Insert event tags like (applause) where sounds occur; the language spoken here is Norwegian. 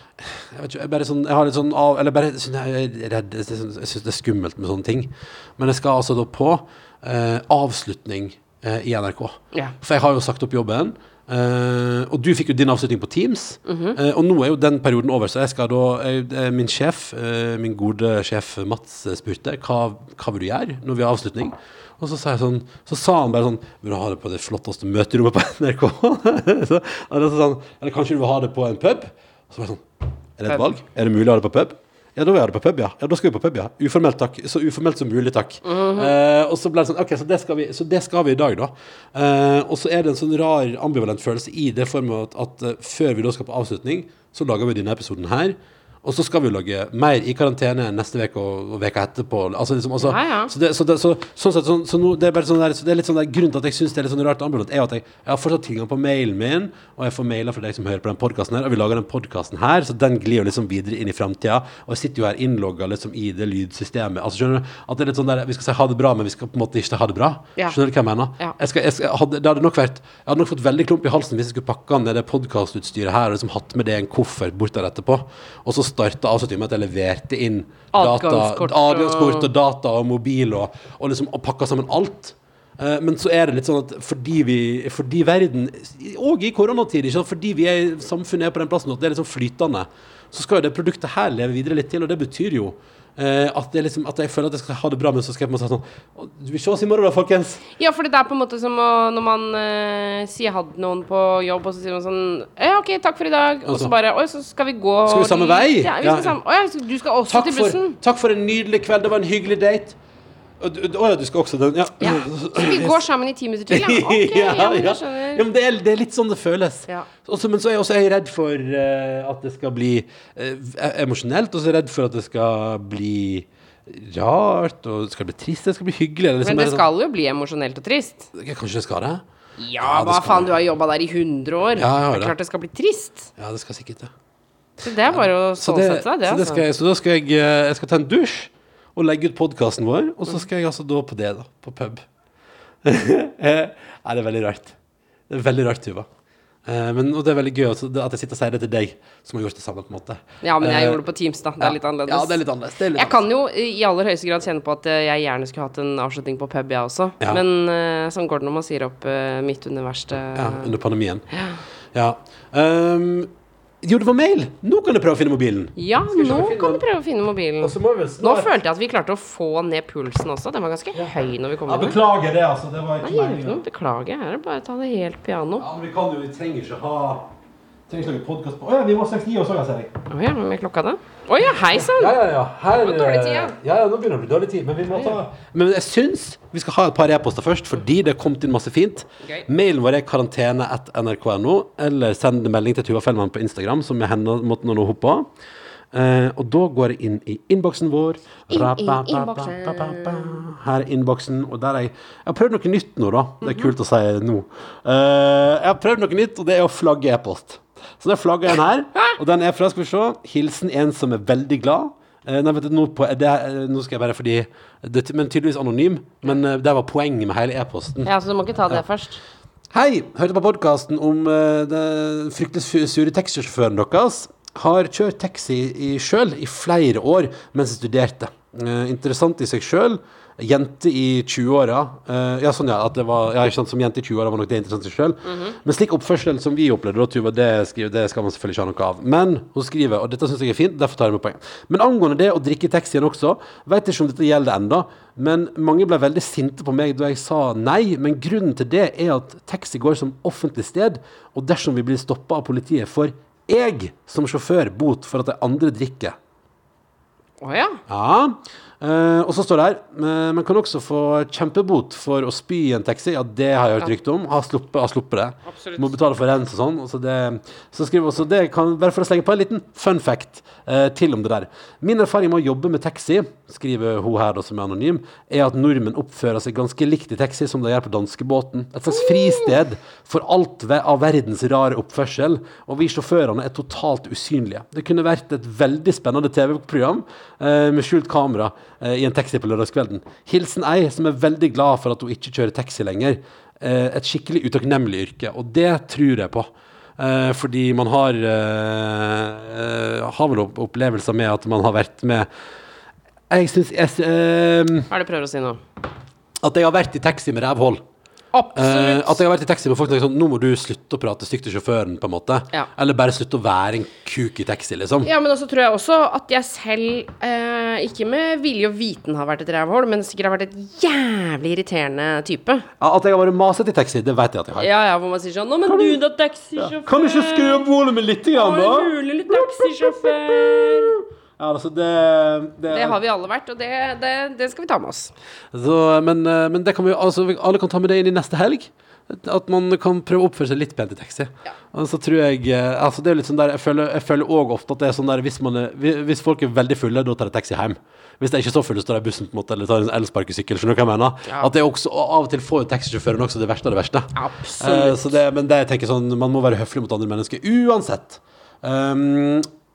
jeg vet ikke, jeg bare sånn, jeg har litt sånn av, eller bare synes jeg er redd, jeg synes jeg synes det er skummelt med sånne ting. Men jeg skal altså da på eh, avslutning eh, i NRK. Ja. For jeg har jo sagt opp jobben, eh, og du fikk jo din avslutning på Teams, eh, og nå er jo den perioden over, så jeg skal da, jeg, eh, min sjef, eh, min gode sjef Mats eh, spurte, hva, hva vil du gjøre når vi har avslutning? Og så sa jeg sånn, så sa han bare sånn, vil du ha det på det flotteste møterommet på (laughs) NRK? (laughs) så, eller så sa han, eller kanskje du vil ha det på en pub? Og så var jeg sånn, er det et Pub. valg? Er det mulig å ha det på pub? Ja, da vil jeg ha det på pub, ja. ja. Da skal vi på pub, ja. Uformelt, takk. Så uformelt som mulig, takk. Mhm. Eh, og så ble det sånn, ok, så det skal vi, så det skal vi i dag, da. Eh, og så er det en sånn rar ambivalent følelse i det form at, at eh, før vi da skal på avslutning, så lager vi denne episoden her. Og så skal vi jo lage mer i karantene neste uke og, og veka etterpå. Altså, liksom, altså, Ja, ja. Så det, så det, så, sånn sett, sånn, så nå, det er bare sånn der, så det er litt sånn der, grunnen til at jeg synes det er litt sånn rart ambulant, er jo at jeg, jeg har fortsatt tilgang på mailen min, og jeg får mailer fra deg som hører på den podcasten her, og vi lager den podcasten her, så den glir jo liksom videre inn i fremtiden, og jeg sitter jo her innlogget liksom i det lydsystemet, altså skjønner du, at det er litt sånn der, vi skal si ha det bra, men vi skal på en måte ikke ha det bra, Ja. skjønner du hva jeg mener? Ja. Jeg skal, jeg skal, jeg hadde, det hadde nok vært, jeg hadde nok fått veldig klump i halsen hvis jeg skulle pakka ned det podcastutstyret her, og liksom hatt med det i en koffert bort der etterpå, og så startet avslutningen med at jeg leverte inn data, Adgangskort og- adgangskort og data og mobil og, og liksom og pakka sammen alt. Eh, Men så er det litt sånn at fordi vi Fordi verden, og i koronatid, ikke sant, fordi vi er, samfunnet er på den plassen at det er liksom flytende, så skal jo det produktet her leve videre litt til, og det betyr jo eh, at, det er liksom, at jeg føler at jeg skal ha det bra, men så skal jeg på en måte si sånn «Å, Vi ses i morgen, da, folkens! Ja, for det er på en måte som å, når man eh, sier ha det noen på jobb, og så sier man sånn Ja, OK, takk for i dag. Og Altså. så bare Oi, så skal vi gå Skal vi samme vei? Ja, vi skal Ja. samme Å ja, så du skal også Takk til for, bussen? takk for en nydelig kveld, det var en hyggelig date. Å ja, du skal også den? Ja. (laughs) Ja. (clears throat) Så vi går sammen i ti minutter til, ja. OK, ja, men jeg skjønner. Ja, men det, er, det er litt sånn det føles. Ja. Også, men så er jeg også er jeg redd for eh, at det skal bli eh, emosjonelt, og så er jeg redd for at det skal bli rart, og det skal bli trist, det skal bli hyggelig. Eller liksom, Men det bare skal jo bli emosjonelt og trist. Sånn, kanskje det skal det? Ja, det hva skal faen, det. du har jobba der i 100 år. Ja, jeg har det er det. klart det skal bli trist. Ja, det skal sikkert det. Så det er bare å Så, det, stålsette seg, det, så, det skal altså. jeg, så da skal jeg, eh, jeg skal ta en dusj og legge ut podkasten vår, og så skal jeg altså da på det, da. På pub. (laughs) Eh, Nei, det er veldig rart. Det er veldig rart, Tuva. Eh, Men, og det er veldig gøy også, det at jeg sitter og sier det til deg, som har gjort det samme. på en måte Ja, men jeg Eh, gjorde det på Teams, da. Det er litt annerledes. Ja, det er litt annerledes. Det er litt Jeg kan jo eh, i aller høyeste grad kjenne på at eh, jeg gjerne skulle hatt en avslutning på pub, jeg også. Ja. Men eh, sånn går det når man sier opp eh, midt under verste annerledes. ja, under pandemien. Ja. Um, Jo, det var mail! Nå kan jeg prøve å finne mobilen. Ja, vi se om nå vi finner kan den? du prøve å finne mobilen. Og så må vi vel Nå snart- følte jeg at vi klarte å få ned pulsen også. Den var ganske høy når vi kom Ja, inn. her. beklager det, altså. Det var Nei, ikke gjør ikke meningen. noe. Beklager. Her er det bare å ta det helt piano. Ja, men vi kan jo, vi trenger ikke ha Trenger ikke lage podkast på Å ja, vi må straks gi oss òg, ser jeg. Å ja, med klokka da? Å ja, hei sann! Ja, ja, ja. Her, eh, Det var dårlig tid, ja. ja, ja, nå begynner det å bli dårlig tid, men vi må ta Men jeg syns vi skal ha et par e-poster først, fordi det er kommet inn masse fint. Gøy. Mailen vår er karantene.nrk.no, eller send en melding til Tuva Fellmann på Instagram, som er henne måten å nå henne på. Eh, og da går jeg inn i innboksen vår. Ra-ba-ba-ba-ba-ba-ba. Her er innboksen, og der er jeg Jeg har prøvd noe nytt nå, da. Det er kult å si nå. Eh, jeg har prøvd noe nytt, og det er å flagge e-post. Så der flagger jeg en her, og den er fra Skal vi se. Hilsen en som er veldig glad. Eh, Nei, vet du, nå, på, det, er- eh, nå skal jeg bare fordi det, Men tydeligvis anonym. Men eh, det var poenget med hele e-posten. Ja, så du må ikke ta det først. Hei! Hørte på podkasten om eh, den fryktelig su- sure taxisjåføren deres. Har kjørt taxi i sjøl i flere år mens jeg studerte. Eh, interessant i seg sjøl. Jente i 20-åra. eh, ja, sånn, ja. At det var, ja, ikke sant, som jente i 20-åra var nok det interessant i seg sjøl. Men slik oppførsel som vi opplevde, da, Tuva, det, skriver, det skal man selvfølgelig ikke ha noe av. Men hun skriver, og dette syns jeg er fint, derfor tar jeg med poeng. Men angående det å drikke i taxien også, vet ikke om dette gjelder enda, men mange ble veldig sinte på meg da jeg sa nei, men grunnen til det er at taxi går som offentlig sted, og dersom vi blir stoppa av politiet, får jeg som sjåfør bot for at de andre drikker. Å ja. Ja. Eh, og så står det her eh, Man kan også få kjempebot for å spy i en taxi. Ja, det har jeg hørt rykte om. Har sluppet, har sluppet det. Absolutt. Må betale for rens og sånn. Og så, det, så skriver jeg også det kan være for å slenge på en liten fun fact eh, til om det der. Min erfaring med å jobbe med taxi, skriver hun her da som er anonym, er at nordmenn oppfører seg ganske likt i taxi som de gjør på danskebåten. Et slags fristed for alt ve- av verdens rare oppførsel. Og vi sjåførene er totalt usynlige. Det kunne vært et veldig spennende TV-program eh, med skjult kamera eh, i en taxi på lørdagskvelden. Hilsen ei som er veldig glad for at hun ikke kjører taxi lenger. Eh, et skikkelig utakknemlig yrke, og det tror jeg på. Eh, fordi man har eh, eh, Har vel opp- opplevelser med at man har vært med Jeg syns jeg, s- eh, Hva er det du prøver å si nå? At jeg har vært i taxi med rævhold. Eh, at Absolutt. jeg har vært i taxi med folk som er sånn Nå må du slutte å prate stygt til sjåføren, på en måte. Ja. Eller bare slutte å være en kuk i taxi, liksom. Ja, men også tror jeg også at jeg selv, eh, ikke med vilje og viten, har vært et rævhål, men sikkert har vært et jævlig irriterende type. Ja, At jeg har vært masete i taxi, det vet jeg at jeg har. Ja, ja, hvor man sier sånn Nå, men du, da, taxisjåfør. Kan du ikke skru opp volumet litt, Å, grann, det er da? mulig, litt taxisjåfør. Ja, altså, det, det, Det har vi alle vært, og det, det, det skal vi ta med oss. Så, men, eh, men det kan vi, altså, vi- alle kan ta med det inn i neste helg. At man kan prøve å oppføre seg litt pent i taxi. Og så tror jeg eh, altså, det er jo litt sånn der, Jeg føler jeg føler òg ofte at det er sånn der hvis, man er, hvi- hvis folk er veldig fulle, da tar de taxi hjem. Hvis de er ikke så fulle, står de i bussen på en måte, eller tar en elsparkesykkel. Skjønner du hva jeg mener? At det er også, og Av og til får jo taxisjåføren også det verste av det verste. Absolutt. Eh, så det, men det jeg tenker sånn, man må være høflig mot andre mennesker uansett. Um,